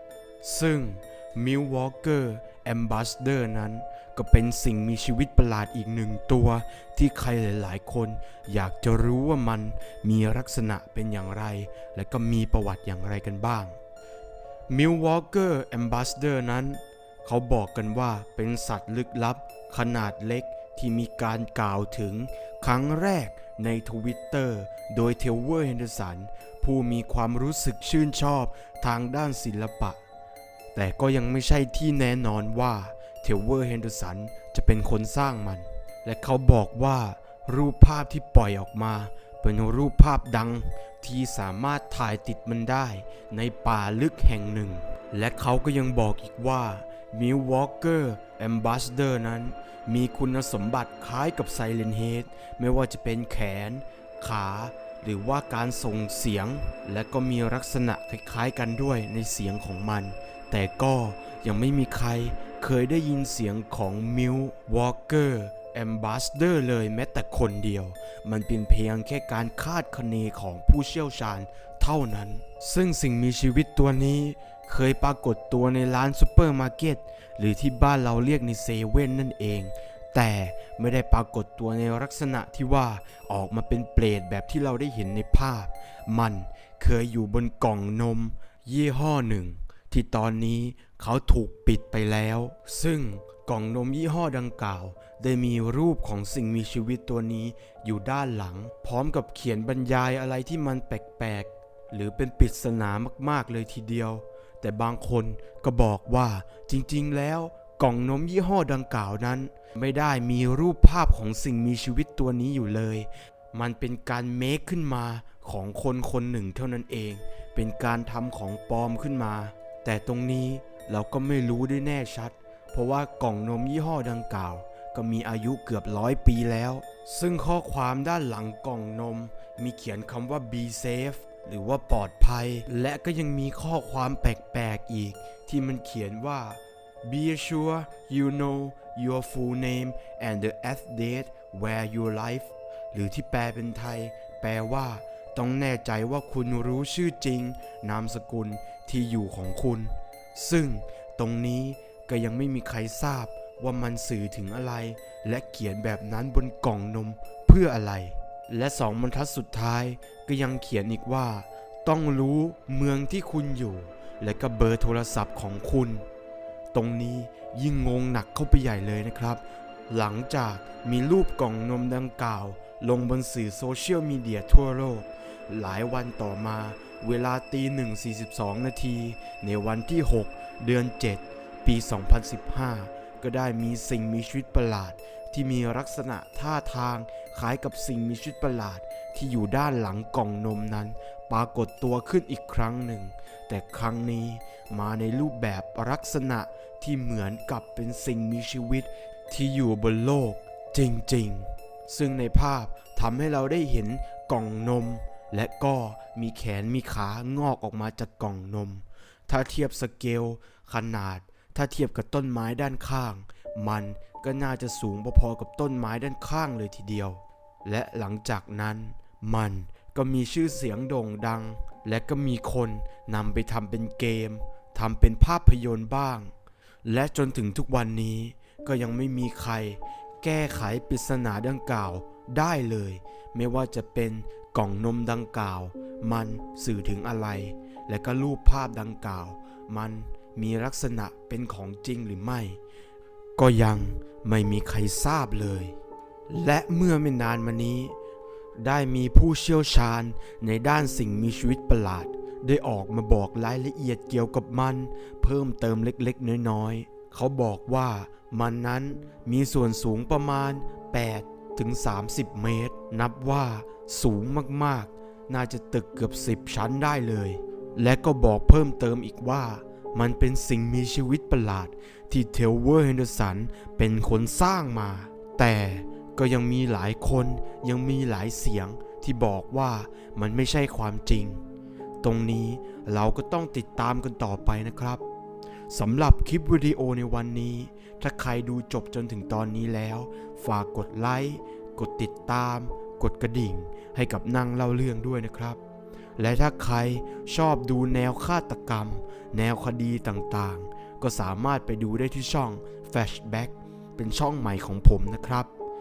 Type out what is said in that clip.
ซึ่งมิลวอ l เกอร์แอมบ s สเดอร์นั้น ก็เป็นสิ่งมีชีวิตประหลาดอีกหนึ่งตัว ที่ใครหลาย ๆ คนอยากจะรู้ว่ามันมีลักษณะเป็นอย่างไร และก็มีประวัติอย่างไรกันบ้างมิลวอ l เกอร์แอมบ s สเดอร์นั้น เขาบอกกันว่าเป็นสัตว์ลึกลับขนาดเล็กที่มีการกล่าวถึงครั้งแรก ในทวิตเตอร์โดยเทเวอร์เฮนเดอร์สันผู้มีความรู้สึกชื่นชอบทางด้านศิลปะ แต่ก็ยังไม่ใช่ที่แน่นอนว่าเทเวอร์เฮนเดอร์สันจะเป็นคนสร้างมัน และเขาบอกว่ารูปภาพที่ปล่อยออกมา เป็นรูปภาพดังที่สามารถถ่ายติดมันได้ในป่าลึกแห่งหนึ่ง และเขาก็ยังบอกอีกว่า มิลวอ l เกอร์แอมบ s สเดอร์นั้น มีคุณสมบัติคล้ายกับไซเลนเฮดไม่ว่าจะเป็นแขน ขา หรือว่าการส่งเสียง และก็มีลักษณะคล้ายๆกันด้วยในเสียงของมัน แต่ก็ยังไม่มีใครเคยได้ยินเสียงของมิลวอ l เกอร์แอมบ s สเดอร์เลยแม้แต่คนเดียว มันเป็นเพียงแค่การคาดคะเนของผู้เชี่ยวชาญเท่านั้น ซึ่งสิ่งมีชีวิตตัวนี้ เคยปรากฏตัวในร้านซูเปอร์มาร์เก็ตหรือที่บ้านเราเรียกในเซเว่นนั่นเอง แต่ไม่ได้ปรากฏตัวในลักษณะที่ว่าออกมาเป็นเปรตแบบที่เราได้เห็นในภาพ มันเคยอยู่บนกล่องนม ยี่ห้อหนึ่ง ที่ตอนนี้เขาถูกปิดไปแล้ว ซึ่งกล่องนมยี่ห้อดังกล่าว ได้มีรูปของสิ่งมีชีวิตตัวนี้อยู่ด้านหลัง พร้อมกับเขียนบรรยายอะไรที่มันแปลกๆหรือเป็นปริศนามากๆเลยทีเดียว แต่บางคนก็บอกว่าจริงๆ แล้วกล่องนมยี่ห้อดังกล่าวนั้น ไม่ได้มีรูปภาพของสิ่งมีชีวิตตัวนี้อยู่เลย มันเป็นการเมคขึ้นมาของคนคนหนึ่งเท่านั้นเอง เป็นการทำของปลอมขึ้นมา แต่ตรงนี้เราก็ไม่รู้ได้แน่ชัด เพราะว่ากล่องนมยี่ห้อดังกล่าว ก็มีอายุเกือบร้อยปีแล้ว ซึ่งข้อความด้านหลังกล่องนมมีเขียนคำว่า be safe หรือว่าปลอดภัย และก็ยังมีข้อความแปลกๆอีก ที่มันเขียนว่า be sure you know your full name and the exact date where you live หรือที่แปลเป็นไทย แปลว่า ต้องแน่ใจว่าคุณรู้ชื่อจริง นามสกุลที่อยู่ของคุณ ซึ่งตรงนี้ก็ยังไม่มีใครทราบว่ามันสื่อถึงอะไร และเขียนแบบนั้นบนกล่องนมเพื่ออะไร และสองบรรทัดสุดท้ายก็ยังเขียนอีกว่า ต้องรู้เมืองที่คุณอยู่ และก็เบอร์โทรศัพท์ของคุณ ตรงนี้ยิ่งงงหนักเข้าไปใหญ่เลยนะครับ หลังจากมีรูปกล่องนมดังกล่าว ลงบนสื่อโซเชียลมีเดียทั่วโลก หลายวันต่อมาเวลาตีหนึ่ง42 นาที ในวันที่ 6 เดือน 7 ปี 2015 ก็ได้มีสิ่งมีชีวิตประหลาด ที่มีลักษณะท่าทางคล้ายกับสิ่งมีชีวิตประหลาด ที่อยู่ด้านหลังกล่องนมนั้น ปรากฏตัวขึ้นอีกครั้งหนึ่ง แต่ครั้งนี้มาในรูปแบบลักษณะที่เหมือนกับเป็นสิ่งมีชีวิตที่อยู่บนโลกจริงๆ ซึ่งในภาพทำให้เราได้เห็นกล่องนม และก็มีแขนมีขางอกออกมาจากกล่องนม ถ้าเทียบสเกลขนาด ถ้าเทียบกับต้นไม้ด้านข้าง มันก็น่าจะสูงพอๆกับต้นไม้ด้านข้างเลยทีเดียว และหลังจากนั้น มันก็มีชื่อเสียงโด่งดัง และก็มีคนนำไปทำเป็นเกมทำเป็นภาพยนตร์บ้าง และจนถึงทุกวันนี้ก็ยังไม่มีใคร แก้ไขปริศนาดังกล่าวได้เลย ไม่ว่าจะเป็นกล่องนมดังกล่าว มันสื่อถึงอะไร และก็รูปภาพดังกล่าว มันมีลักษณะเป็นของจริงหรือไม่ ก็ยังไม่มีใครทราบเลย และเมื่อไม่นานมานี้ ได้มีผู้เชี่ยวชาญในด้านสิ่งมีชีวิตประหลาด ได้ออกมาบอกรายละเอียดเกี่ยวกับมัน เพิ่มเติมเล็กๆ น้อยๆ เขาบอกว่ามันนั้นมีส่วนสูงประมาณ 8 ถึง 30 เมตร นับว่าสูงมากๆ น่าจะตึกเกือบ 10 ชั้นได้เลย และก็บอกเพิ่มเติมอีกว่า มันเป็นสิ่งมีชีวิตประหลาดที่เทลเวอร์เฮนเดอร์สันเป็นคนสร้างมา แต่ก็ยังมีหลายคนยังมีหลายเสียงที่บอกว่ามันไม่ใช่ความจริง ตรงนี้เราก็ต้องติดตามกันต่อไปนะครับสำหรับคลิปวิดีโอในวันนี้ ถ้าใครดูจบจนถึงตอนนี้แล้ว ฝากกดไลค์ กดติดตาม กดกระดิ่ง ให้กับนั่งเล่าเรื่องด้วยนะครับ และถ้าใครชอบดูแนวฆาตกรรม แนวคดีต่างๆ ก็สามารถไปดูได้ที่ช่อง Flashback เป็นช่องใหม่ของผมนะครับ